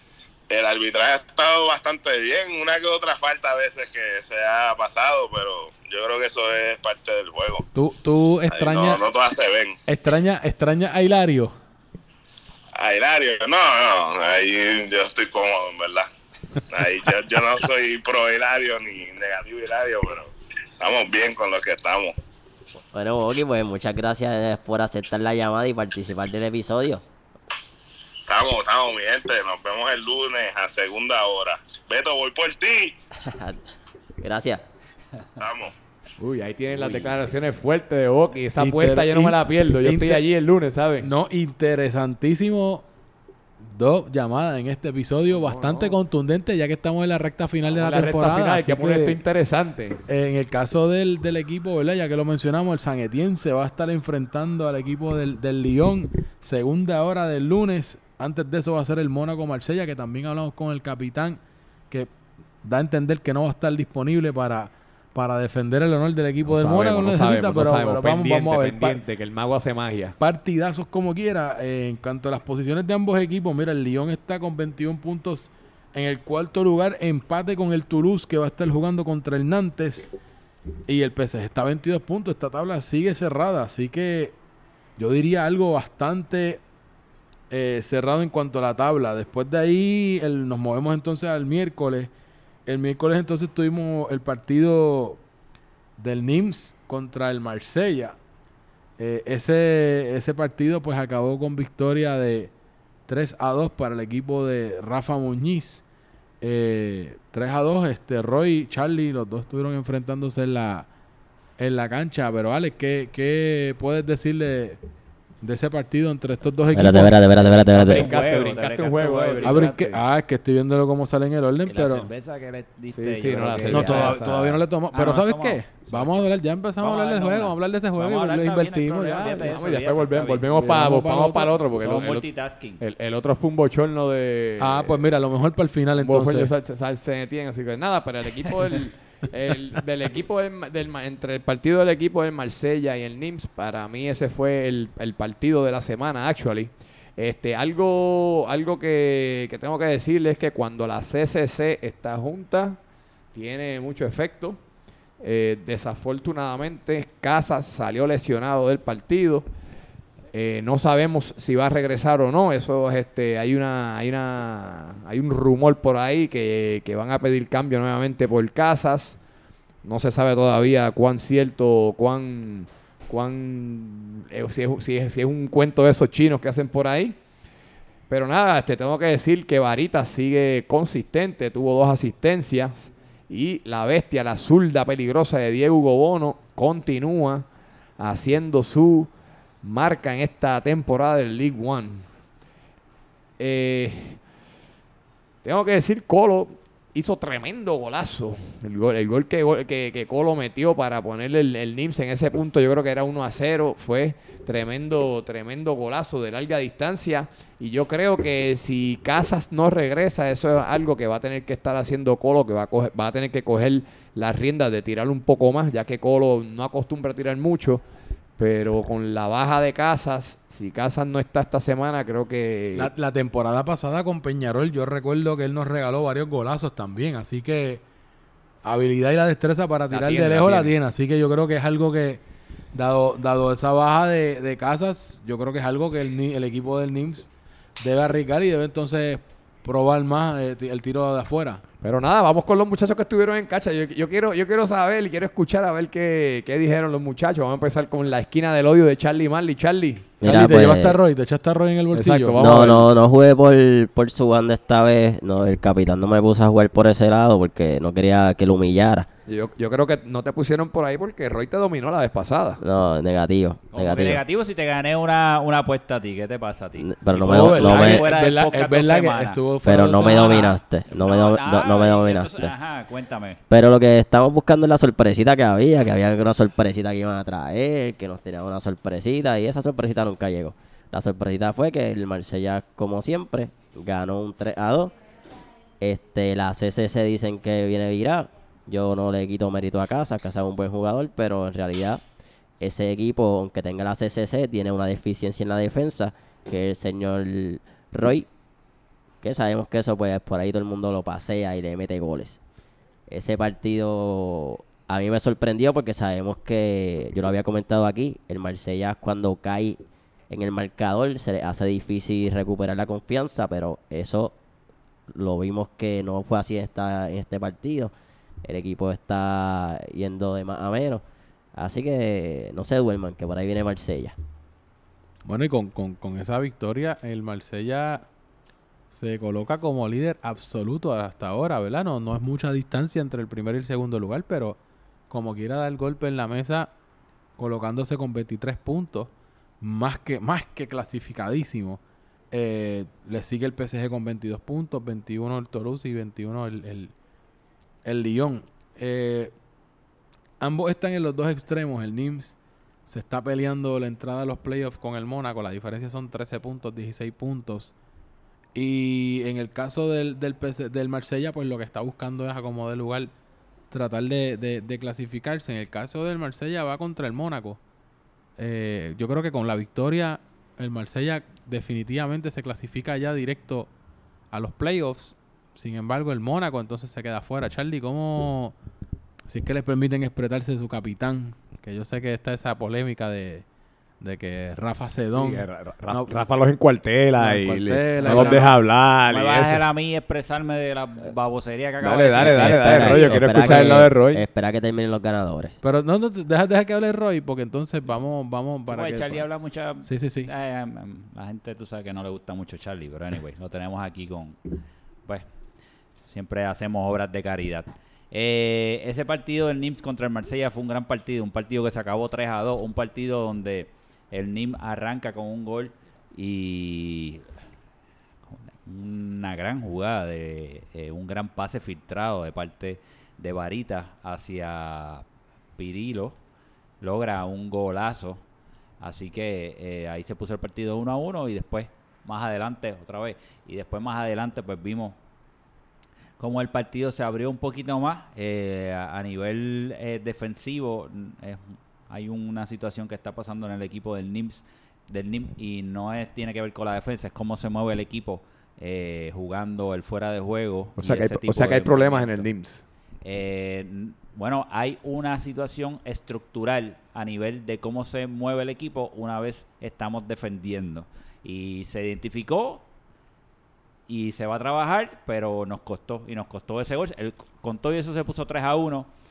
El arbitraje ha estado bastante bien. Una que otra falta a veces que se ha pasado, pero yo creo que eso es parte del juego. Tú, tú extrañas, No, no todas se ven. extraña, extraña a Hilario. A Hilario, no, no, ahí yo estoy cómodo, en verdad. Ahí yo, yo no soy pro Hilario ni negativo Hilario, pero estamos bien con los que estamos. Bueno, Oki, pues muchas gracias por aceptar la llamada y participar del episodio. Estamos, estamos, mi gente. Nos vemos el lunes a segunda hora. Beto, voy por ti. gracias. Vamos. Uy, ahí tienen las declaraciones fuertes de Oki. Esa apuesta yo no me la pierdo. Yo estoy allí el lunes, ¿sabes? No, interesantísimo. Dos llamadas en este episodio, bastante contundente, ya que estamos en la recta final de la, temporada. recta final, que pone esto interesante. En el caso del, del equipo, ¿verdad? Ya que lo mencionamos, el San Etienne se va a estar enfrentando al equipo del, del Lyon, segunda hora del lunes. Antes de eso va a ser el Mónaco Marsella, que también hablamos con el capitán, que da a entender que no va a estar disponible para, para defender el honor del equipo del Mónaco. No necesita, pero, pero vamos, vamos a ver. Pendiente, que el mago hace magia. partidazos como quiera. Eh, en cuanto a las posiciones de ambos equipos, mira, el Lyon está con 21 puntos en el cuarto lugar, empate con el Toulouse que va a estar jugando contra el Nantes. Y el PSG está a 22 puntos. Esta tabla sigue cerrada, así que yo diría algo bastante eh, cerrado en cuanto a la tabla. Después de ahí el- nos movemos entonces al miércoles. El miércoles entonces tuvimos el partido del Nims contra el Marsella. Eh, ese, ese partido pues acabó con victoria de 3 a 2 para el equipo de Rafa Muñiz. Eh, 3 a 2, este, Roy y Charlie, los dos estuvieron enfrentándose en la, en la cancha. Pero Alex, ¿qué, qué puedes decirle de ese partido entre estos dos equipos? Espérate, espérate, espérate, espérate, espérate. Brincaste, juego, brincaste te un juego. Ah, pero es que- brincaste. ah, es que estoy viéndolo cómo sale en el orden, Y la pero... cerveza que le diste, Sí, no, la cerveza. No, toda- esa- todavía no le tomamos. Ah, pero no, ¿sabes qué? Vamos a hablar, ya empezamos Vamos a hablar del juego, vamos a hablar de ese juego y lo invertimos ya. y ya, después volvemos, volvemos para para para el otro, porque el, multitasking. el- el otro fue un bochorno de... Ah, pues mira, a lo mejor para el final entonces. Senetien, así que nada, pero el equipo del, el- del equipo del, del entre el partido del equipo del Marsella y el Nims, para mí ese fue el, el partido de la semana, actually. Este, algo, algo que, que tengo que decirles es que cuando la CCC está junta, tiene mucho efecto. Eh, desafortunadamente, Casas salió lesionado del partido. Eh, no sabemos si va a regresar o no. Eso es este, hay una, hay una, hay un rumor por ahí que, que van a pedir cambio nuevamente por Casas. No se sabe todavía cuán cierto, cuán, cuán, eh, si, es, si es- un cuento de esos chinos que hacen por ahí. Pero nada, te tengo que decir que Varita sigue consistente, tuvo dos asistencias y la bestia, la zurda peligrosa de Diego Bono continúa haciendo su marca en esta temporada del League One. Eh, tengo que decir, Colo hizo tremendo golazo. El gol, el gol que, que, Colo metió para ponerle el, NIMS en ese punto, yo creo que era 1 a 0. Fue tremendo, tremendo golazo de larga distancia. Y yo creo que si Casas no regresa, eso es algo que va a tener que estar haciendo Colo, que va a, va a tener que coger las riendas de tirar un poco más, ya que Colo no acostumbra a tirar mucho. Pero con la baja de Casas, si Casas no está esta semana, creo que... La, la temporada pasada con Peñarol, yo recuerdo que él nos regaló varios golazos también. Así que habilidad y la destreza para tirar tiene, de la lejos la tiene. tiene. Así que yo creo que es algo que, dado, dado esa baja de, de casas, yo creo que es algo que el, Ni- el equipo del NIMS debe arriesgar y debe entonces probar más eh, el tiro de afuera. Pero nada, vamos con los muchachos que estuvieron en cacha. Yo, yo quiero, yo quiero saber y quiero escuchar a ver qué, qué dijeron los muchachos. Vamos a empezar con la esquina del odio de Charlie Marley. Charlie. Mira, Charlie, ¿te pues- llevaste a Roy? ¿Te echaste a Roy en el bolsillo? Exacto, vamos a No, no, no jugué por, por su banda esta vez. No, el capitán no me puso a jugar por ese lado porque no quería que lo humillara. Yo, yo creo que no te pusieron por ahí porque Roy te dominó la vez pasada. No, negativo, negativo. negativo si te gané una, una apuesta a ti. ¿Qué te pasa a ti? Pero no me no es verdad, es verdad que estuvo Pero no me dominaste. No me, do- no, no me ay, dominaste. entonces, ajá, cuéntame. Pero lo que estamos buscando es la sorpresita que había, que había una sorpresita que iban a traer, que nos tenían una sorpresita y esa sorpresita nunca llegó. La sorpresita fue que el Marsella, como siempre, ganó un 3 a 2. Este, la CCC dicen que viene virada. Yo no le quito mérito a Casa, Casa es un buen jugador, pero en realidad ese equipo, aunque tenga la CCC, tiene una deficiencia en la defensa, que el señor Roy, que sabemos que eso pues por ahí todo el mundo lo pasea y le mete goles. Ese partido a mí me sorprendió porque sabemos que, yo lo había comentado aquí, el Marsella cuando cae en el marcador se le hace difícil recuperar la confianza, pero eso lo vimos que no fue así esta, en este partido. El equipo está yendo de más a menos. Así que no se duerman, que por ahí viene Marsella. Bueno, y con, con, con esa victoria, el Marsella se coloca como líder absoluto hasta ahora, ¿verdad? No, no es mucha distancia entre el primer y el segundo lugar, pero como quiera dar golpe en la mesa, colocándose con 23 puntos, más que, más que clasificadísimo. Eh, le sigue el PSG con 22 puntos, 21 el Toulouse y 21 el, el, el Lyon. Eh, ambos están en los dos extremos. El Nims se está peleando la entrada a los playoffs con el Mónaco. La diferencia son 13 puntos, 16 puntos. Y en el caso del, del, PS del Marsella, pues lo que está buscando es acomodar lugar, tratar de, de- de clasificarse. En el caso del Marsella va contra el Mónaco. Eh, yo creo que con la victoria, el Marsella definitivamente se clasifica ya directo a los playoffs. Sin embargo, el Mónaco entonces se queda fuera. Charlie, ¿cómo, si es que les permiten expresarse su capitán? Que yo sé que está esa polémica de, de que Rafa Sedón... Sí, que Ra- Ra- no- Rafa los encuartela y le- no los deja hablar. Me y vas a dejar a mí expresarme de la babosería que acabo Dale, de dale, decir. dale, dale, Espera Roy, yo que- quiero escuchar el lado de Roy. Espera que terminen los ganadores. Pero no, no, deja, deja que hable Roy, porque entonces vamos, vamos para que... Charlie habla mucha... Sí, sí, sí. Eh, em, em, la gente, tú sabes que no le gusta mucho Charlie, pero anyway, lo tenemos aquí con... Pues, siempre hacemos obras de caridad. Eh, ese partido del NIMS contra el Marsella fue un gran partido, un partido que se acabó 3 a 2, un partido donde el NIM arranca con un gol y una gran jugada de eh, un gran pase filtrado de parte de Varita hacia Pirilo. Logra un golazo. Así que eh, ahí se puso el partido 1 a 1 y después más adelante otra vez. Y después más adelante pues vimos como el partido se abrió un poquito más eh, a, nivel defensivo hay una situación que está pasando en el equipo del NIMS del NIM y no es tiene que ver con la defensa es cómo se mueve el equipo eh, jugando el fuera de juego O sea que hay, o sea que hay problemas en el. NIMS. Eh, bueno, hay una situación estructural a nivel de cómo se mueve el equipo una vez estamos defendiendo. Y se identificó y se va a trabajar, pero nos costó. Y nos costó ese gol. El, con todo eso se puso 3 a 1.